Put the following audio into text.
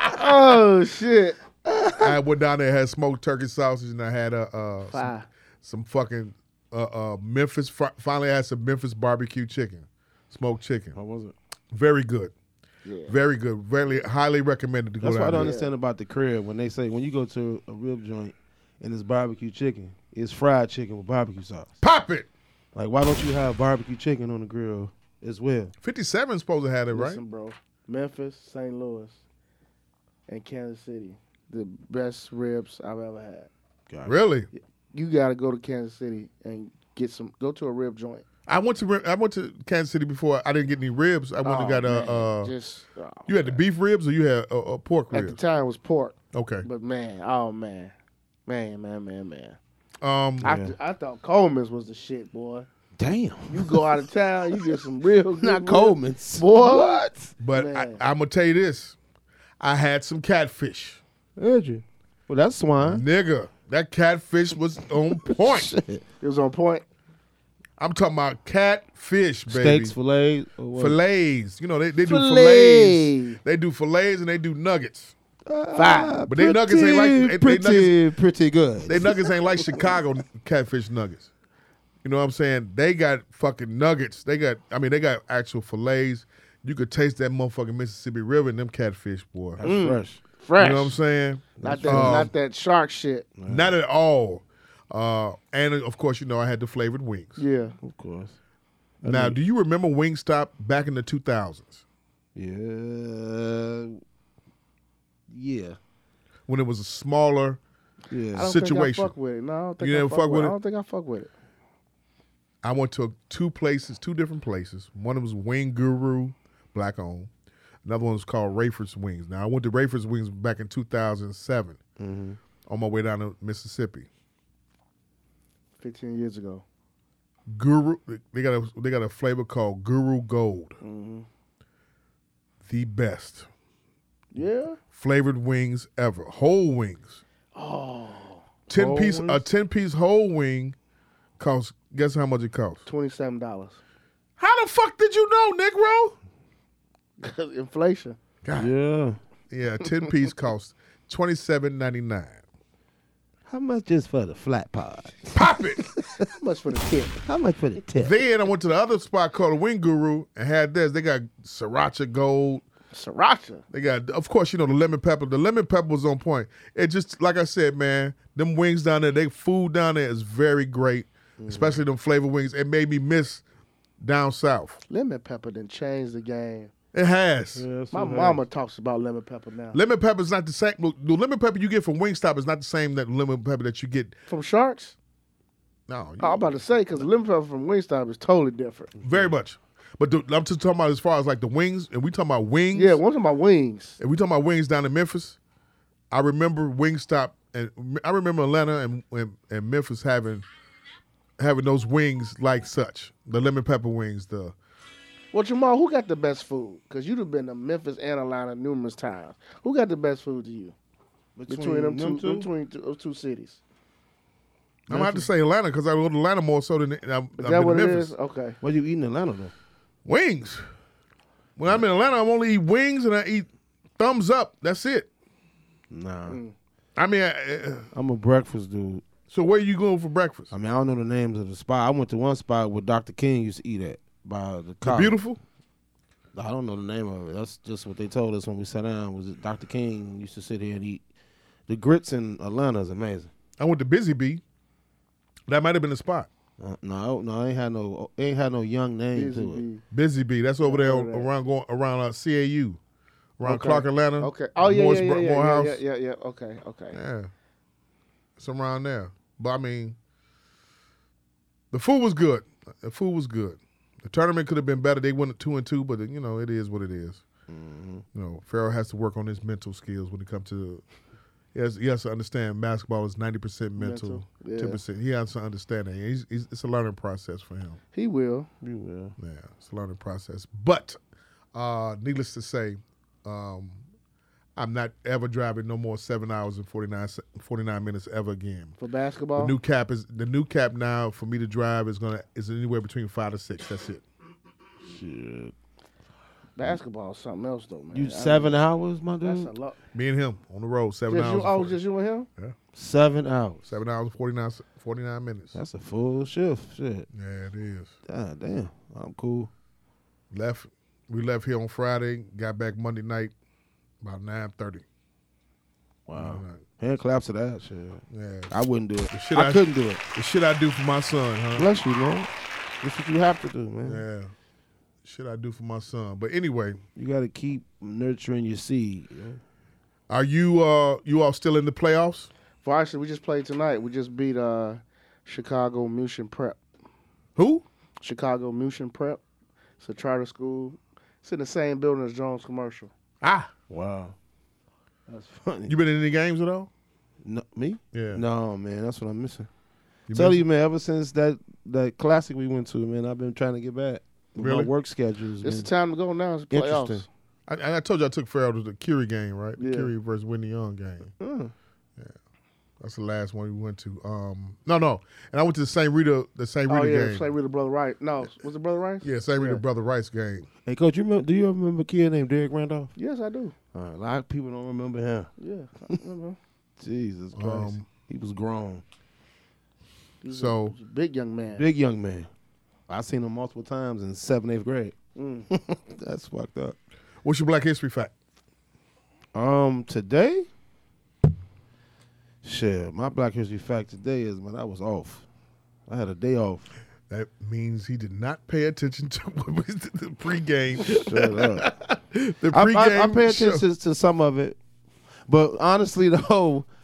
Oh shit! I went down there and had smoked turkey sausage and I had a uh, some, Fire. some fucking uh, uh, Memphis. Fr- finally, I had some Memphis barbecue chicken, smoked chicken. Oh, How was it? Very good. Very good. Very highly recommended to go That's what I down don't there. understand about the crib when they say when you go to a rib joint and it's barbecue chicken, it's fried chicken with barbecue sauce. Pop it. Like, why don't you have barbecue chicken on the grill as well. 57 supposed to have it, right? Listen, bro. Memphis, St. Louis, and Kansas City. The best ribs I've ever had. Really? You gotta go to Kansas City and get some go to a rib joint. I went to I went to Kansas City before. I didn't get any ribs. I went Oh, and got man. a. Uh, just oh, you had the beef ribs or you had a, a pork at the ribs? time it was pork. Okay. But man, oh man. Man, man, man, man. Um, I, th- I thought Coleman's was the shit, boy. Damn. You go out of town, you get some real good Not rib- Coleman's. Boy. but I, Man. I'm gonna tell you this. I had some catfish, Did you? Well, that's swine. nigga. That catfish was on point. It was on point. I'm talking about catfish, baby. Steaks, fillets. or what? fillets. You know they, they do Fillet. fillets. They do fillets and they do nuggets. Five. But they nuggets ain't like they, they pretty, nuggets. pretty good. They nuggets ain't like Chicago catfish nuggets. You know what I'm saying? They got fucking nuggets. They got I mean they got actual fillets. You could taste that motherfucking Mississippi River and them catfish, boy. fresh. Fresh. You know what I'm saying? Mm. Not that, Um, not that shark shit. Not at all. Uh, and of course, you know I had the flavored wings. Yeah. Of course. Now, do you remember Wingstop back in the 2000s Yeah. Yeah. when it was a smaller? Yeah. I don't Situation. Think I fuck with it. No, I don't think You I never fuck, fuck with with it. it? I don't think I fuck with it. I went to two places, two different places. One was Wing Guru, black owned. Another one was called Rayford's Wings. Now I went to Rayford's Wings back in 2007 on my way down to Mississippi. Fifteen years ago. Guru, they got a they got a flavor called Guru Gold. The best Yeah. flavored wings ever, whole wings. Oh, ten whole piece a wings? ten piece whole wing costs. Guess how much it costs? Twenty seven dollars. How the fuck did you know, Negro? Inflation. yeah. Yeah, a ten piece costs twenty seven ninety nine. How much is for the flat pod? Pop it. How much for the tip? How much for the tip? then I went to the other spot called the Wing Guru and had this. They got sriracha gold. Sriracha. They got, of course, you know the lemon pepper. The lemon pepper was on point. It just, like I said, man, them wings down there, they food down there is very great, especially them flavor wings. It made me miss down south. Lemon pepper then changed the game. It has. My mama talks about lemon pepper now. Lemon pepper is not the same. look, The lemon pepper you get from Wingstop is not the same that lemon pepper that you get. From sharks? No, you- Oh, I'm about to say, because the lemon pepper from Wingstop is totally different. very much. But the, I'm just talking about as far as like the wings, and we talking about wings. Yeah, one of my wings. If we talking about wings down in Memphis, I remember Wingstop and I remember Atlanta and, and, and Memphis having having those wings like such. The lemon pepper wings, the Well, Jamal, who got the best food? Because you'd have been to Memphis and Atlanta numerous times. Who got the best food to you? Between, them, two, between two, those two cities. I'm gonna have to say Atlanta because I go to Atlanta more so than I, I've Is been that to what Memphis. it is? Oh. Okay. What you eating in Atlanta though? Wings. When I'm in Atlanta, I'm only eat wings and I eat thumbs up. That's it. Nah. I mean, I, I- I'm a breakfast dude. so where you going for breakfast? I mean, I don't know the names of the spot. I went to one spot where Dr. King used to eat at by the car. Beautiful. I don't know the name of it. That's just what they told us when we sat down. Was it Dr. King used to sit here and eat the grits in Atlanta is amazing. I went to Busy Bee. That might have been the spot. Uh, no, no, ain't had no, ain't had no young name Busy to it. Bee. Busy Bee. That's over there heard of that. around going around uh, CAU, around Okay. Clark Atlanta. Okay. Oh, yeah, Morris- yeah, yeah, yeah, yeah, Morehouse. yeah, yeah, yeah. Okay, okay. Yeah. It's around there. But I mean, the food was good. The food was good. The tournament could have been better. They went two and two, but you know it is what it is. You know, Farrell has to work on his mental skills when it comes to. Yes, he has to understand basketball is ninety percent mental, Mental, yeah. ten percent. He has to understand that. He's, he's, it's a learning process for him. He will. You will. Yeah, it's a learning process. But uh, needless to say, um, I'm not ever driving no more seven hours and 49, se- 49 minutes ever again. For The basketball? new cap is the new cap now for me to drive is gonna is anywhere between five to six. That's it. basketball is something else, though, man. You I seven hours, my mean, dude. That's a lot. Me and him on the road, seven Just hours. you, and oh, 40 just you and him? Seven hours. seven hours and 49, se- 49 minutes. That's a full shift. Shit. Yeah, it is. God damn. I'm cool. Left we left here on Friday, got back Monday night about nine thirty. Wow. Hand claps to that shit. Yeah. I wouldn't do it. shit I, I- couldn't do it. The shit I do for my son, huh? Bless you, man. That's what you have to do, man. Yeah. should I do for my son? But anyway, You got to keep nurturing your seed. you know? are you uh you all still in the playoffs? Varsity, we just played tonight. We just beat uh, Chicago Mission Prep. Who? Chicago Mission Prep. It's a charter school. It's in the same building as Jones Commercial. Ah, Wow, that's funny. you been in any games at all? No, me? Yeah. No, man, that's what I'm missing. You Tell been- you, man, ever since that that classic we went to, man, I've been trying to get back. With Really? My work schedules. It's man. the time to go now. It's the Interesting. playoffs. I, I told you I took Farrell to the Curie game, right? The Yeah. Curie versus Whitney Young game. Yeah, Mm. that's the last one we went to. Um, no, no, and I went to the St. Rita, the St. Rita Oh yeah, game. play with the brother Rice. No, was it brother Rice? yeah, St. Rita Brother Rice game. Hey, coach, you remember, do you ever remember a kid named Derek Randolph? Yes, I do. Uh, a lot of people don't remember him. Yeah, I remember. Jesus Christ, Um, he was grown, He's So- a, he's a big young man. big young man. I seen him multiple times in seventh, eighth grade. that's fucked up. What's your Black History fact? Um, today, shit, my Black History fact today is man, I was off. I had a day off. That means he did not pay attention to what was the pregame. Shut up. The I, pregame. I, I pay show. attention to some of it, but honestly, though,